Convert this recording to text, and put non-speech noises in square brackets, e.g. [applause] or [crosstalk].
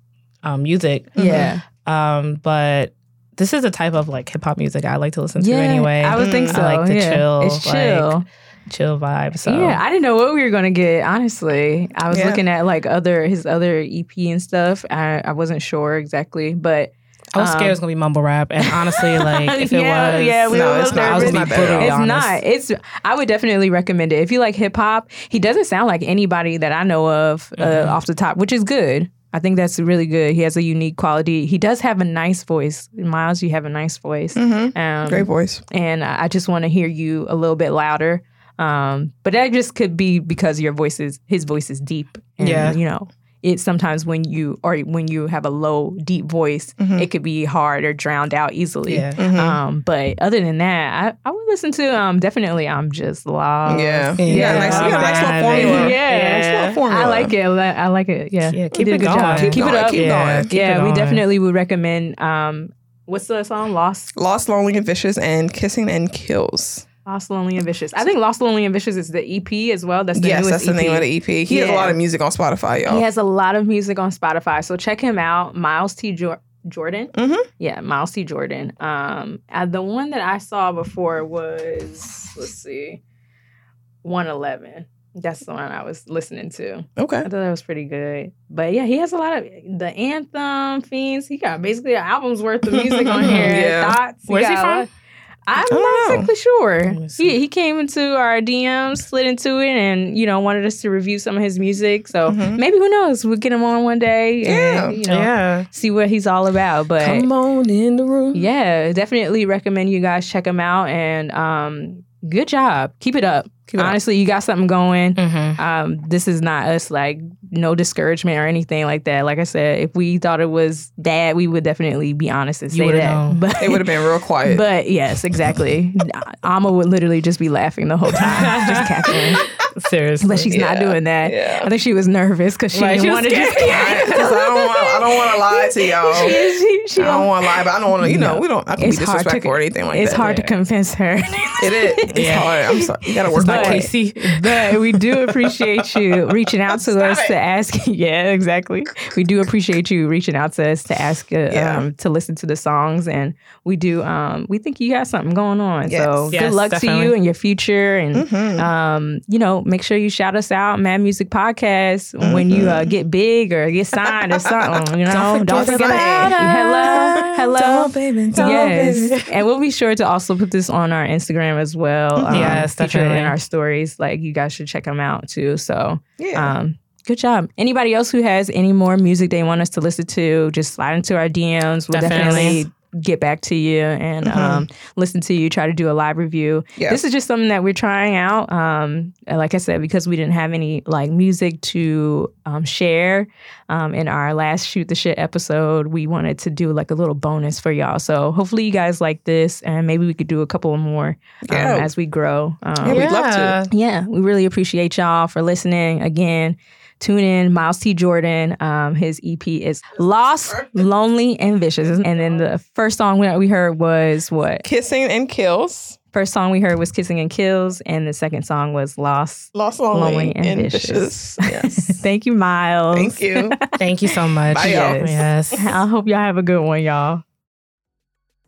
um, music. Mm-hmm. Yeah. Um, but this is a type of like hip hop music I like to listen to Yeah, anyway. I would think Mm. so. I like the yeah. chill, It's like, chill. chill vibe. So Yeah, I didn't know what we were gonna get. Honestly, I was Yeah. looking at like other his other EP and stuff. I, I wasn't sure exactly, but I was scared Um, it was gonna be mumble rap, and [laughs] honestly, like if it Yeah, was, yeah, we No, were a it's little not. I was It's gonna not be that brutally at all. it's honest. not. It's. I would definitely recommend it if you like hip hop. He doesn't sound like anybody that I know of Mhm. uh, off the top, which is good. I think that's really good. He has a unique quality. He does have a nice voice, Miles. You have a nice voice. Mm-hmm. Um, Great voice. and I I just want to hear you a little bit louder. Um, but that just could be because your voice is his voice is deep. And, Yeah. you know, it sometimes when you or when you have a low deep voice, Mhm. it could be hard or drowned out easily. Mm. Yeah. Mm-hmm. Mhm. Um, but other than that, I, I would listen to um definitely I'm just lost. yeah. yeah. You got a nice, you got a nice little formula. Yeah. Nice little formula. I like it. I li- I like it. Yeah. Yeah, You keep did a it good going. job. Keep, Keep it going, up. Keep Yeah. going. Keep it yeah, we on. definitely would recommend um what's the song? Lost Lost, lonely, and vicious, and kissing and kills. Lost, Lonely, and Vicious. I think Lost, Lonely, and Vicious is the EP as well. That's the yes, newest that's the EP. name of the E EP. He has a Yeah. lot of music on Spotify, y'all. He has a lot of music on Spotify, so check him out. Miles T. Jor- Jordan. Mhm. Yeah, Miles T. Jordan. Um, and the one that I saw before was let's see, One Eleven. That's the one I was listening to. I Okay. thought that was pretty good. But yeah, he has a lot of the anthem fiends. He got basically an album's worth of music [laughs] on here. Yeah. Thoughts. Where's he got a from? lot- I'm I not don't know. exactly Let sure. me He see. he came into our DMs, slid into it, and you know wanted us to review some of his music. So Mhm. maybe who knows? We'll get him on one day Yeah. and you know Yeah. see what he's all about. But Come on in the room. yeah, definitely recommend you guys check him out. And um, good job, keep it up. Keep it up. Honestly, you got something going. Mm-hmm. Um, this is not us like no discouragement or anything like that. Like I said, if we thought it was that, we would definitely be honest and You say would've that. known. But It would have been real quiet. but yes, exactly. [laughs] Alma would literally just be laughing the whole time, just cackling. Seriously. But she's not Yeah. doing that. yeah. [laughs] I think she was nervous because she Right, she didn't was want to scared. just. I, 'cause I don't want. I don't want to lie to [laughs] y'all. She is. She, she I don't want to lie, but I don't want to. You know, No. we don't. I can It's be hard to- disrespectful or anything like it's that. hard to convince her. [laughs] [laughs] It is. It's Yeah. hard. I'm sorry. You gotta work But- on it. Casey. [laughs] But [laughs] we do appreciate you reaching out [laughs] to us to ask. [laughs] Yeah, exactly. We do appreciate you reaching out to us to ask uh, Yeah. um, to listen to the songs, and we do. Um, we think you got something going on. So Yes. good Yes, luck to you definitely. and your future, and Mhm. um, you know, make sure you shout us out, Mad Music Podcast, when you uh, get big or get signed or something. You know, don't, Mm-hmm. forget forget about about Hello, hello. baby. Yes, and we'll be sure to also put this on our Instagram as well. um, Yes, feature it in definitely. our stories. Like you guys should check them out too. So, Yeah. um, good job. Anybody else who has any more music they want us to listen to, just slide into our DMs. We'll Definitely. definitely get back to you and Mhm. um, listen to you. Try to do a live review yeah. this is just something that we're trying out um and like i said because we didn't have any like music to um, share um, in our last shoot the shit episode we wanted to do like a little bonus for y'all so hopefully you guys like this and maybe we could do a couple more um, Yeah. as we grow um, Yeah. we'd love to. yeah, we really appreciate y'all for listening again. Tune in, Miles T. Jordan. Um, his EP is Lost, Lonely, and Vicious. And then the first song we we heard was what? Kissing and kills. First song we heard was Kissing and Kills, and the second song was Lost. Lost, lonely, Lonely and and vicious. vicious. Yes. [laughs] Thank you, Miles. Thank you. Thank you so much. Bye, y'all. yes. I hope y'all have a good one, y'all.